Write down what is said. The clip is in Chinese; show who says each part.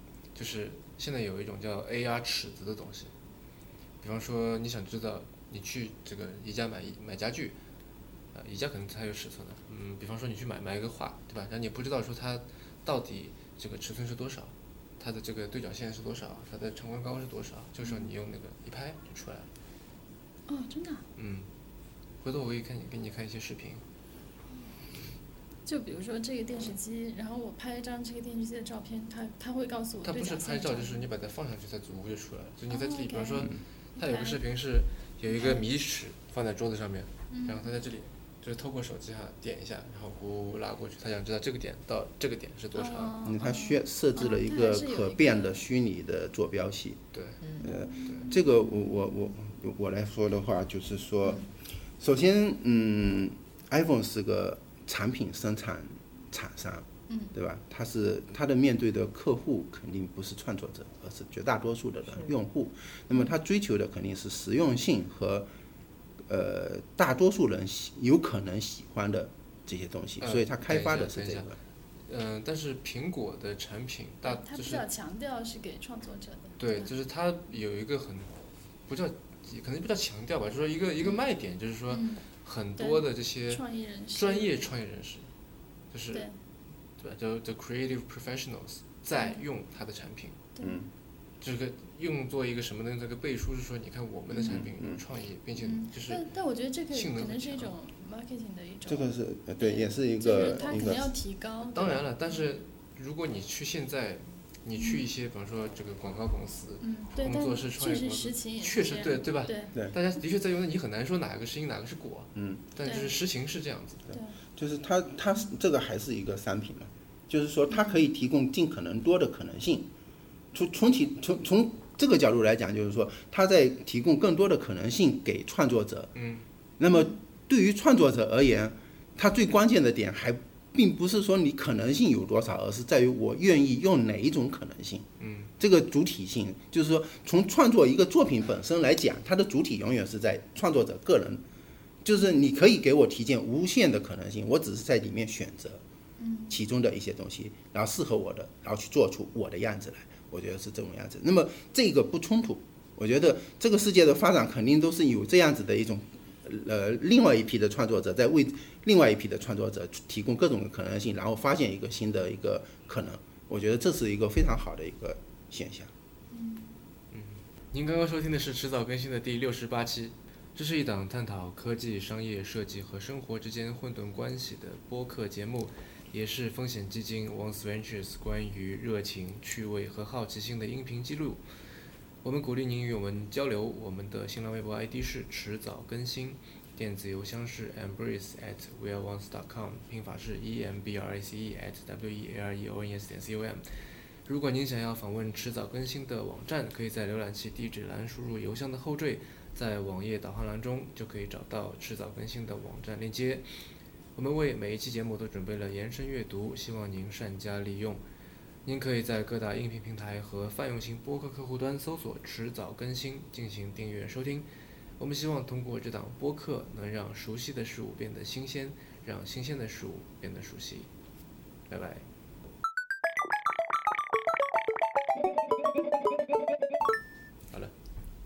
Speaker 1: 就是现在有一种叫 AR 尺子的东西，比方说你想知道你去这个宜家买买家具，啊、宜家可能它有尺寸的，嗯，比方说你去买买一个画，对吧？然后你也不知道说它到底这个尺寸是多少，它的这个对角线是多少，它的长宽高是多少，这时候你用那个一拍就出来了，
Speaker 2: 哦，真的啊、
Speaker 1: 嗯，回头我可以看你给你看一些视频，
Speaker 2: 就比如说这个电视机，然后我拍一张这个电视机的照片，它它会告诉我
Speaker 1: 它
Speaker 2: 对
Speaker 1: 不是
Speaker 2: 角
Speaker 1: 拍
Speaker 2: 线
Speaker 1: 照，
Speaker 2: 长
Speaker 1: 就是你把它放上去，它组合就出来了。就你在这里，比方说
Speaker 2: 哦，
Speaker 1: 它有个视频是有一个米尺放在桌子上面，
Speaker 2: 嗯
Speaker 1: 然后它在这里，就是透过手机哈点一下，然后呼拉过去，它想知道这个点到这个点是多长。
Speaker 2: 哦
Speaker 3: 嗯，它需要设置了一
Speaker 2: 哦它还
Speaker 3: 个
Speaker 2: 是有
Speaker 3: 可
Speaker 2: 一个
Speaker 3: 变的虚拟的坐标系。
Speaker 1: 对，
Speaker 4: 嗯
Speaker 3: 这个我我我我来说的话，就是说，首先，嗯，iPhone 是个产品生产厂商，嗯，对吧？它是它的面对的客户肯定不是创作者，而是绝大多数的人用户。那么它追求的肯定是实用性和，呃，大多数人喜有可能喜欢的这些东西，
Speaker 1: 呃
Speaker 3: 所以它开发的是
Speaker 1: 等一
Speaker 3: 这
Speaker 1: 下
Speaker 3: 个。
Speaker 1: 嗯、但是苹果的产品大
Speaker 2: 它
Speaker 1: 就
Speaker 2: 比
Speaker 1: 是
Speaker 2: 较强调是给创作者的，
Speaker 1: 对，
Speaker 2: 吧
Speaker 1: 就是它有一个很不叫可能不叫强调吧，就是说一个一个卖点，就是说
Speaker 2: 嗯
Speaker 1: 很
Speaker 2: 对
Speaker 1: 多的这些
Speaker 2: 嗯创意人士，
Speaker 1: 专业创业人士，就是
Speaker 2: 对
Speaker 1: 对吧？叫 the creative professionals 在
Speaker 2: 嗯
Speaker 1: 用它的产品，
Speaker 2: 对
Speaker 3: 嗯，
Speaker 1: 这个用作一个什么的这个背书是说，你看我们的产品有创意，并且
Speaker 2: 嗯
Speaker 1: 就，是
Speaker 2: 但但我觉得这个
Speaker 1: 性能
Speaker 2: 可能
Speaker 1: 很
Speaker 2: 是一
Speaker 1: 强
Speaker 2: 种 marketing 的一种，
Speaker 3: 这个是呃对，也是一
Speaker 2: 就是
Speaker 3: 个
Speaker 2: 它
Speaker 3: 一
Speaker 2: 肯定
Speaker 3: 个
Speaker 2: 要提高，对
Speaker 1: 当
Speaker 2: 吧
Speaker 1: 然了，但是如果你去现在，你去一些比方说这个广告公司，
Speaker 2: 嗯，对，
Speaker 1: 工
Speaker 2: 但
Speaker 1: 作
Speaker 2: 是
Speaker 1: 室
Speaker 2: 确
Speaker 1: 创业
Speaker 2: 实
Speaker 1: 公司
Speaker 2: 实情也
Speaker 1: 确
Speaker 2: 是
Speaker 1: 实
Speaker 2: 这
Speaker 1: 对
Speaker 2: 样
Speaker 1: 对吧
Speaker 2: 对
Speaker 3: 对
Speaker 1: 大家的确在用，你很难说哪个是因哪个是果，
Speaker 3: 嗯。
Speaker 1: 但就
Speaker 2: 对
Speaker 1: 是实情是这样子的。
Speaker 2: 对，
Speaker 3: 就是它它是这个还是一个商品嘛，就是说它可以提供尽可能多的可能性。从从其从从这个角度来讲，就是说它在提供更多的可能性给创作者。
Speaker 1: 嗯。
Speaker 3: 那么对于创作者而言，它最关键的点还并不是说你可能性有多少，而是在于我愿意用哪一种可能性。
Speaker 1: 嗯。
Speaker 3: 这个主体性，就是说从创作一个作品本身来讲，它的主体永远是在创作者个人就是你可以给我提建无限的可能性，我只是在里面选择，其中的一些东西，然后适合我的，然后去做出我的样子来，我觉得是这种样子。那么这个不冲突，我觉得这个世界的发展肯定都是有这样子的一种，呃，另外一批的创作者在为另外一批的创作者提供各种可能性，然后发现一个新的一个可能，我觉得这是一个非常好的一个现象。
Speaker 1: 您刚刚收听的是迟早更新的第六十八期，这是一档探讨科技、商业、设计和生活之间混沌关系的播客节目，也是风险基金 Once Ventures 关于热情、趣味和好奇心的音频记录。我们鼓励您与我们交流，我们的新浪微博 ID 是迟早更新，电子邮箱是 embrace at weareonce.com，拼法是 e m b r a c e at w e a r e o n e s 点 c o m。如果您想要访问迟早更新的网站，可以在浏览器地址栏输入邮箱的后缀，在网页导航栏中就可以找到迟早更新的网站链接。我们为每一期节目都准备了延伸阅读，希望您善加利用。您可以在各大音频平台和泛用型播客客户端搜索“迟早更新”进行订阅收听。我们希望通过这档播客，能让熟悉的事物变得新鲜，让新鲜的事物变得熟悉。拜拜。好了。